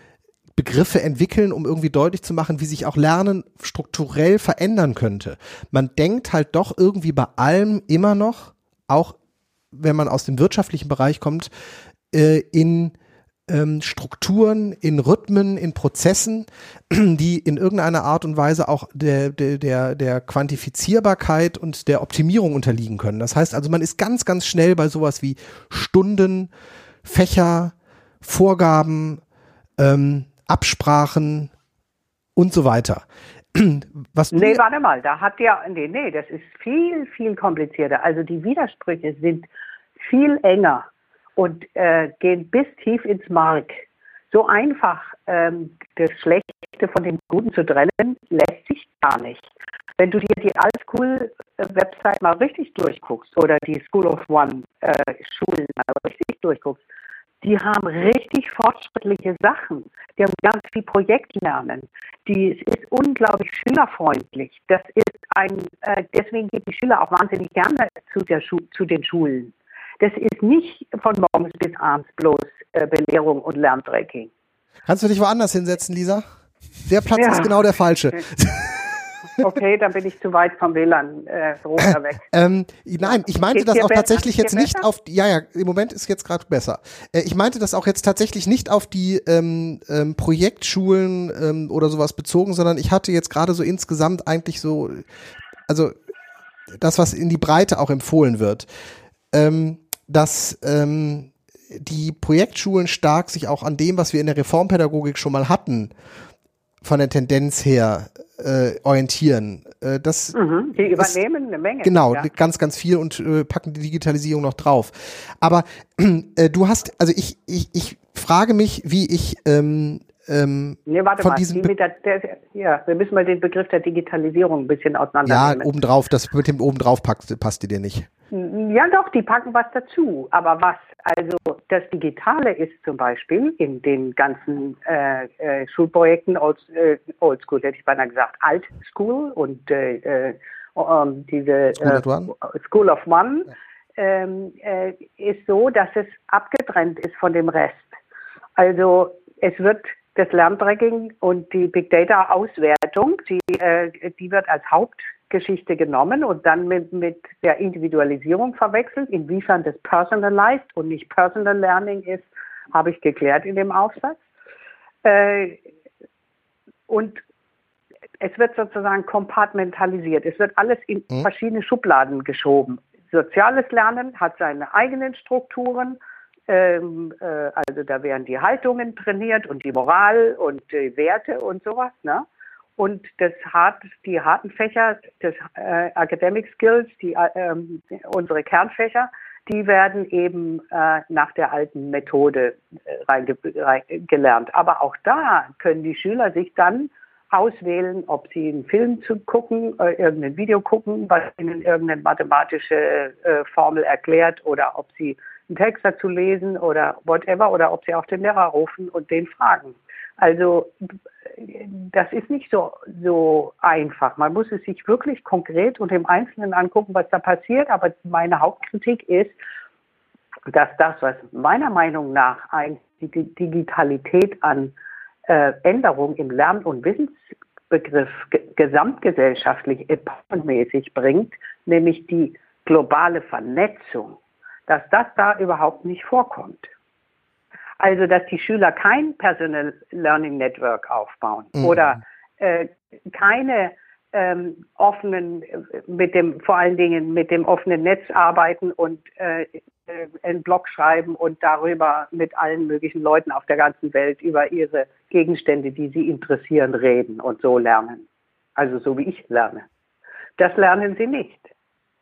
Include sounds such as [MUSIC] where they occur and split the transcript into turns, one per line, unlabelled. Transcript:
Begriffe entwickeln, um irgendwie deutlich zu machen, wie sich auch Lernen strukturell verändern könnte. Man denkt halt doch irgendwie bei allem immer noch, auch wenn man aus dem wirtschaftlichen Bereich kommt, äh, in ähm, Strukturen, in Rhythmen, in Prozessen, [CLEARS THROAT] die in irgendeiner Art und Weise auch der, der, der, der Quantifizierbarkeit und der Optimierung unterliegen können. Das heißt also, man ist ganz, ganz schnell bei sowas wie Stunden, Fächer, Vorgaben, ähm, Absprachen und so weiter. [CLEARS THROAT]
Was nee, warte mal, da hat ja, nee, nee, das ist viel, viel komplizierter. Also die Widersprüche sind viel enger und äh, gehen bis tief ins Mark. So einfach ähm, das Schlechte von dem Guten zu trennen, lässt sich gar nicht. Wenn du dir die Altschool-Website mal richtig durchguckst oder die School of One äh, mal richtig durchguckst, die haben richtig fortschrittliche Sachen. Die haben ganz viel Projektlernen. Die ist unglaublich schülerfreundlich. Das ist ein, äh, deswegen gehen die Schüler auch wahnsinnig gerne zu, der Schu zu den Schulen. Das ist nicht von morgens bis abends bloß äh, Belehrung und Lerntracking.
Kannst du dich woanders hinsetzen, Lisa? Der Platz ja. ist genau der falsche. [LAUGHS]
Okay, dann bin ich zu weit vom WLAN äh, runter weg.
Ähm, nein, ich meinte das auch besser? tatsächlich jetzt nicht besser? auf, ja, ja, im Moment ist jetzt gerade besser. Äh, ich meinte das auch jetzt tatsächlich nicht auf die ähm, ähm, Projektschulen ähm, oder sowas bezogen, sondern ich hatte jetzt gerade so insgesamt eigentlich so, also das, was in die Breite auch empfohlen wird. Ähm, dass ähm, die Projektschulen stark sich auch an dem, was wir in der Reformpädagogik schon mal hatten, von der Tendenz her äh, orientieren. Äh, das
mhm, die übernehmen ist, eine Menge.
Genau, ja. ganz, ganz viel und äh, packen die Digitalisierung noch drauf. Aber [CLEARS THROAT] äh, du hast, also ich, ich, ich frage mich, wie ich ähm, ähm,
nee, warte
von
mal,
diesem
die der, der, ja, wir müssen mal den Begriff der Digitalisierung ein bisschen auseinandernehmen.
Ja, obendrauf, das mit dem obendrauf passt, passt dir nicht.
Ja, doch, die packen was dazu. Aber was? Also das Digitale ist zum Beispiel in den ganzen äh, äh, Schulprojekten, Old, äh, Old School hätte ich beinahe gesagt, Alt School und äh, äh, diese
School, of One.
School of One, ähm, äh, ist so, dass es abgetrennt ist von dem Rest. Also es wird das Lerntracking und die Big Data Auswertung, die, äh, die wird als Hauptgeschichte genommen und dann mit, mit der Individualisierung verwechselt. Inwiefern das personalized und nicht personal learning ist, habe ich geklärt in dem Aufsatz. Äh, und es wird sozusagen kompartmentalisiert. Es wird alles in mhm. verschiedene Schubladen geschoben. Soziales Lernen hat seine eigenen Strukturen ähm, äh, also da werden die Haltungen trainiert und die Moral und die Werte und sowas. Ne? Und das hart, die harten Fächer, das äh, Academic Skills, die, äh, unsere Kernfächer, die werden eben äh, nach der alten Methode äh, reingelernt. Aber auch da können die Schüler sich dann auswählen, ob sie einen Film zu gucken, äh, irgendein Video gucken, was ihnen irgendeine mathematische äh, Formel erklärt oder ob sie einen Text dazu lesen oder whatever oder ob sie auch den Lehrer rufen und den fragen. Also das ist nicht so, so einfach. Man muss es sich wirklich konkret und im Einzelnen angucken, was da passiert. Aber meine Hauptkritik ist, dass das, was meiner Meinung nach ein, die Digitalität an äh, Änderung im Lern- und Wissensbegriff gesamtgesellschaftlich epochenmäßig bringt, nämlich die globale Vernetzung dass das da überhaupt nicht vorkommt. Also, dass die Schüler kein Personal Learning Network aufbauen mhm. oder äh, keine ähm, offenen, mit dem, vor allen Dingen mit dem offenen Netz arbeiten und äh, äh, einen Blog schreiben und darüber mit allen möglichen Leuten auf der ganzen Welt über ihre Gegenstände, die sie interessieren, reden und so lernen. Also so wie ich lerne. Das lernen sie nicht.